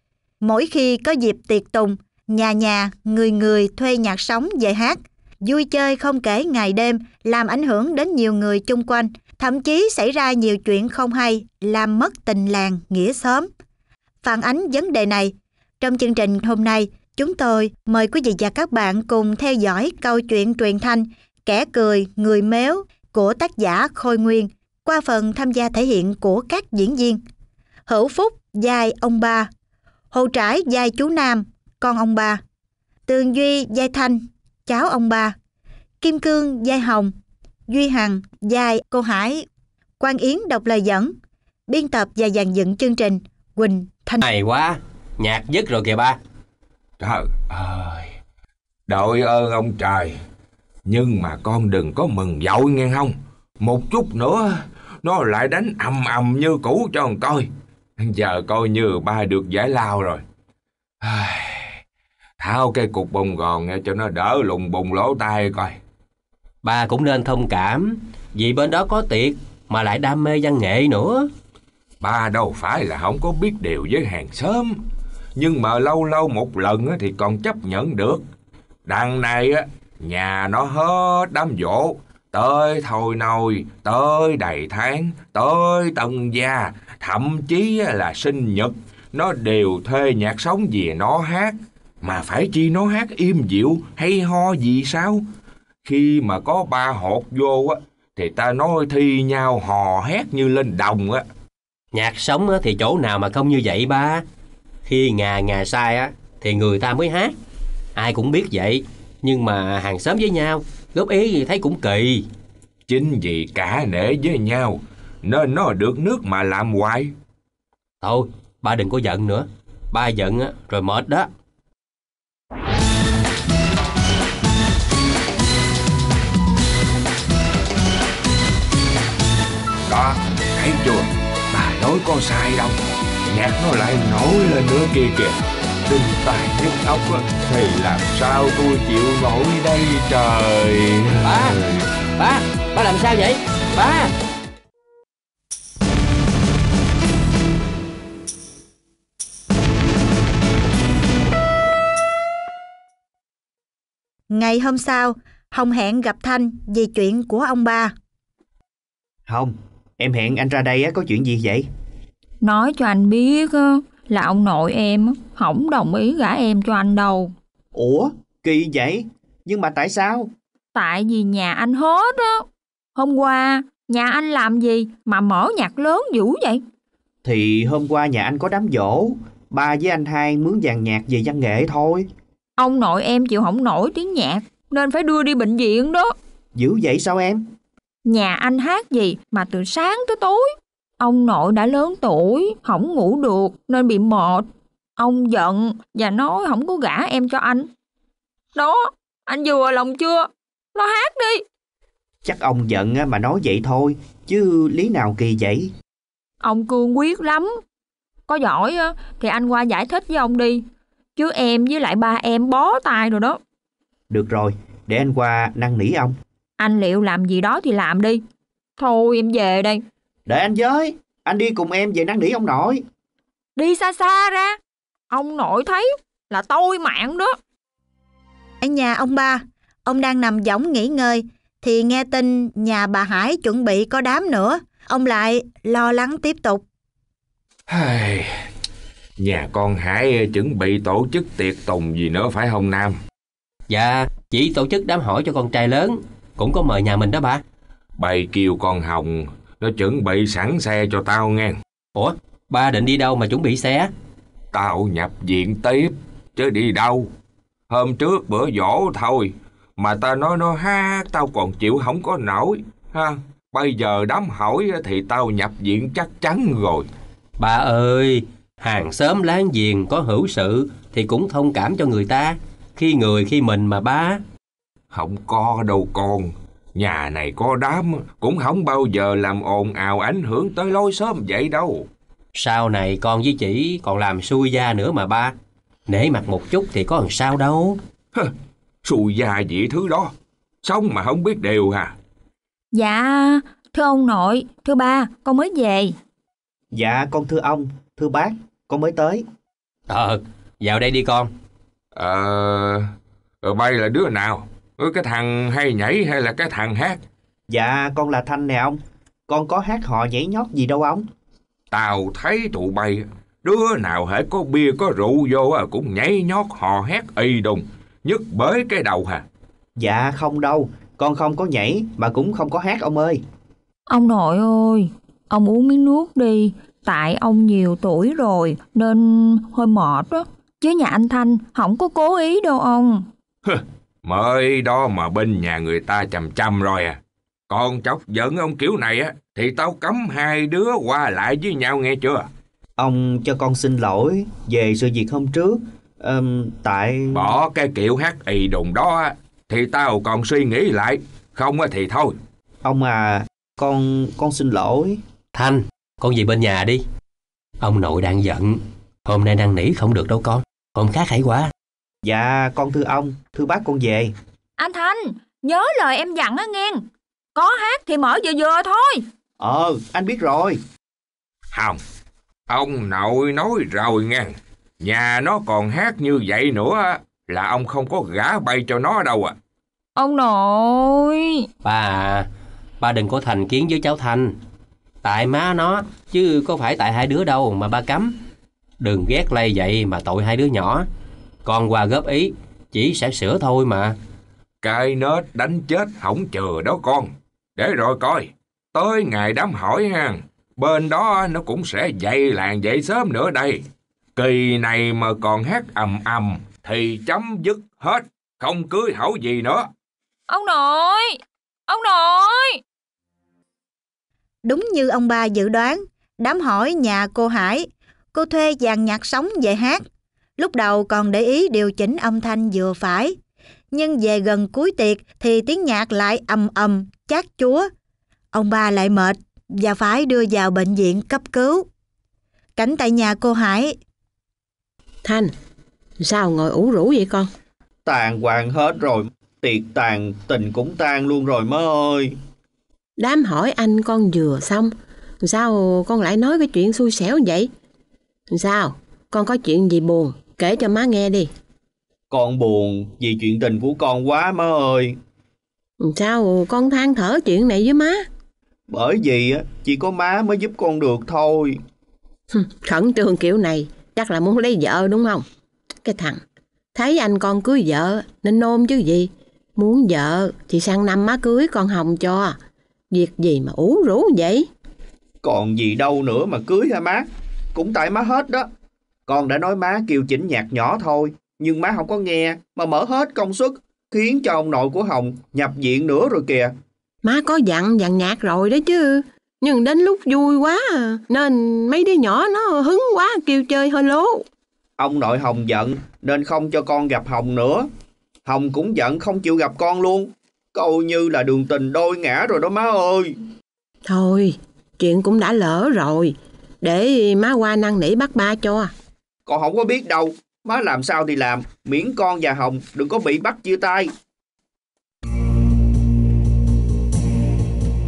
Mỗi khi có dịp tiệc tùng, nhà nhà, người người thuê nhạc sống về hát. Vui chơi không kể ngày đêm, làm ảnh hưởng đến nhiều người chung quanh, thậm chí xảy ra nhiều chuyện không hay, làm mất tình làng, nghĩa xóm. Phản ánh vấn đề này, trong chương trình hôm nay, chúng tôi mời quý vị và các bạn cùng theo dõi câu chuyện truyền thanh Kẻ cười, người méo của tác giả Khôi Nguyên qua phần tham gia thể hiện của các diễn viên. Hữu Phúc vai ông ba, Hồ Trải vai chú Nam, con ông ba, Tường Duy vai Thanh, cháu ông ba, Kim Cương vai Hồng, Duy Hằng vai cô Hải, Quang Yến đọc lời dẫn, biên tập và dàn dựng chương trình Quỳnh Thanh. Hay quá, nhạc dứt rồi kìa ba. Trời ơi, đội ơn ông trời. Nhưng mà con đừng có mừng dội nghe không? Một chút nữa, nó lại đánh ầm ầm như cũ cho con coi. Giờ coi như ba được giải lao rồi. Tháo cái cục bông gòn nghe cho nó đỡ lùng bùng lỗ tai coi. Ba cũng nên thông cảm, vì bên đó có tiệc mà lại đam mê văn nghệ nữa. Ba đâu phải là không có biết điều với hàng xóm. Nhưng mà lâu lâu một lần thì còn chấp nhận được. Đằng này á, nhà nó hết đám dỗ. Tới thôi nồi, tới đầy tháng, tới tân gia, thậm chí là sinh nhật. Nó đều thuê nhạc sống về nó hát. Mà phải chi nó hát im dịu hay ho gì sao? Khi mà có ba hột vô á, thì ta nói thi nhau hò hét như lên đồng á. Nhạc sống á thì chỗ nào mà không như vậy ba. Khi ngà ngà sai á, thì người ta mới hát. Ai cũng biết vậy, nhưng mà hàng xóm với nhau, góp ý thì thấy cũng kỳ. Chính vì cả nể với nhau, nên nó được nước mà làm hoài. Thôi, ba đừng có giận nữa. Ba giận á, rồi mệt đó. Đó, thấy chưa? Bà nói có sai đâu. Nhạc nó lại nổi lên nữa kia kìa. Đinh tài nhức óc á, thì làm sao tôi chịu nổi đây trời. Ba, ba, ba làm sao vậy? Ba! Ngày hôm sau, Hồng hẹn gặp Thanh vì chuyện của ông ba. Không, em hẹn anh ra đây á, có chuyện gì vậy? Nói cho anh biết á, là ông nội em không đồng ý gả em cho anh đâu. Ủa, kỳ vậy? Nhưng mà tại sao? Tại vì nhà anh hết á. Hôm qua, nhà anh làm gì mà mở nhạc lớn dữ vậy? Thì hôm qua nhà anh có đám dỗ, ba với anh hai mướn dàn nhạc về văn nghệ thôi. Ông nội em chịu không nổi tiếng nhạc, nên phải đưa đi bệnh viện đó. Dữ vậy sao em? Nhà anh hát gì mà từ sáng tới tối. Ông nội đã lớn tuổi, không ngủ được nên bị mệt. Ông giận và nói không có gả em cho anh. Đó, anh vừa lòng chưa? Lo hát đi. Chắc ông giận á, mà nói vậy thôi, chứ lý nào kỳ vậy? Ông cương quyết lắm. Có giỏi á, thì anh qua giải thích với ông đi. Chứ em với lại ba em bó tay rồi đó. Được rồi, để anh qua năn nỉ ông. Anh liệu làm gì đó thì làm đi. Thôi em về đây. Để anh với, anh đi cùng em về năn nỉ ông nội. Đi xa xa ra. Ông nội thấy là tôi mạng đó. Ở nhà ông ba, ông đang nằm võng nghỉ ngơi, thì nghe tin nhà bà Hải chuẩn bị có đám nữa. Ông lại lo lắng tiếp tục. Nhà con Hải chuẩn bị tổ chức tiệc tùng gì nữa phải không Nam? Dạ, chỉ tổ chức đám hỏi cho con trai lớn, cũng có mời nhà mình đó ba. Bày kêu con Hồng, nó chuẩn bị sẵn xe cho tao nghe. Ủa, ba định đi đâu mà chuẩn bị xe? Tao nhập viện tiếp, chứ đi đâu. Hôm trước bữa dỗ thôi, mà ta nói nó hát tao còn chịu không có nổi. ha. Bây giờ đám hỏi thì tao nhập viện chắc chắn rồi. Ba ơi, hàng xóm láng giềng có hữu sự thì cũng thông cảm cho người ta. Khi người khi mình mà ba. Không có đâu con. Nhà này có đám cũng không bao giờ làm ồn ào ảnh hưởng tới lối xóm vậy đâu. Sau này con với chị còn làm xui gia nữa mà ba. Nể mặt một chút thì có làm sao đâu. Xui già gì thứ đó. Sống mà không biết điều hả? Dạ, thưa ông nội, thưa ba, con mới về. Dạ con thưa ông, thưa bác, con mới tới. Ờ, vào đây đi con. Ờ... Rồi bay là đứa nào? Ừ, Cái thằng hay nhảy hay là cái thằng hát? Dạ con là Thanh nè ông. Con có hát hò nhảy nhót gì đâu ông. Tao thấy tụi bay, đứa nào hễ có bia có rượu vô á, cũng nhảy nhót hò hét y đùng, nhức bới cái đầu hả? Dạ không đâu, con không có nhảy mà cũng không có hát ông ơi. Ông nội ơi, ông uống miếng nước đi. Tại ông nhiều tuổi rồi nên hơi mệt đó. Chứ nhà anh Thanh không có cố ý đâu ông. Mới đó mà bên nhà người ta chầm chầm rồi à. Còn chọc giận ông kiểu này á, thì tao cấm hai đứa qua lại với nhau nghe chưa? Ông cho con xin lỗi về sự việc hôm trước. Ừm, tại... Bỏ cái kiểu hát ì đùng đó á, thì tao còn suy nghĩ lại. Không á thì thôi. Ông à, con con xin lỗi. Thanh, con về bên nhà đi. Ông nội đang giận. Hôm nay năn nỉ không được đâu con. Hôm khác hãy quá. Dạ con thưa ông, thưa bác con về. Anh Thanh, nhớ lời em dặn á nghe. Có hát thì mở vừa vừa thôi. Ờ, anh biết rồi. Không, ông nội nói rồi nghe. Nhà nó còn hát như vậy nữa á, là ông không có gả bay cho nó đâu à. Ông nội. Ba à, ba đừng có thành kiến với cháu Thanh. Tại má nó, chứ có phải tại hai đứa đâu mà ba cấm. Đừng ghét lây vậy mà tội hai đứa nhỏ. Con qua góp ý, chỉ sẽ sửa thôi mà. Cái nết đánh chết không chừa đó con. Để rồi coi, tới ngày đám hỏi ha, bên đó nó cũng sẽ dậy làng dậy sớm nữa đây. Kỳ này mà còn hát ầm ầm thì chấm dứt hết, không cưới hảo gì nữa. Ông nội. Ông nội. Đúng như ông ba dự đoán, đám hỏi nhà cô Hải, cô thuê dàn nhạc sống về hát. Lúc đầu còn để ý điều chỉnh âm thanh vừa phải. Nhưng về gần cuối tiệc thì tiếng nhạc lại ầm ầm, chát chúa. Ông ba lại mệt và phải đưa vào bệnh viện cấp cứu. Cảnh tại nhà cô Hải, Thanh, sao ngồi ủ rũ vậy con? Tàn hoàng hết rồi. Tiệc tàn, tình cũng tan luôn rồi mơ ơi. Đám hỏi anh con vừa xong, sao con lại nói cái chuyện xui xẻo vậy? Sao, con có chuyện gì buồn, kể cho má nghe đi. Con buồn vì chuyện tình của con quá mơ ơi. Sao con than thở chuyện này với má? Bởi vì á, chỉ có má mới giúp con được thôi. Khẩn trương kiểu này, chắc là muốn lấy vợ đúng không? Cái thằng, thấy anh con cưới vợ nên nôn chứ gì. Muốn vợ thì sang năm má cưới con hồng cho. Việc gì mà ủ rũ vậy? Còn gì đâu nữa mà cưới hả má? Cũng tại má hết đó. Con đã nói má kêu chỉnh nhạc nhỏ thôi. Nhưng má không có nghe mà mở hết công suất. Khiến cho ông nội của Hồng nhập viện nữa rồi kìa. Má có dặn dặn nhạc rồi đó chứ. Nhưng đến lúc vui quá à, nên mấy đứa nhỏ nó hứng quá kêu chơi hơi lố. Ông nội Hồng giận nên không cho con gặp Hồng nữa. Hồng cũng giận không chịu gặp con luôn. Câu như là đường tình đôi ngã rồi đó má ơi. Thôi, chuyện cũng đã lỡ rồi. Để má qua năn nỉ bắt ba cho. Con không có biết đâu. Má làm sao thì làm. Miễn con và Hồng đừng có bị bắt chia tay.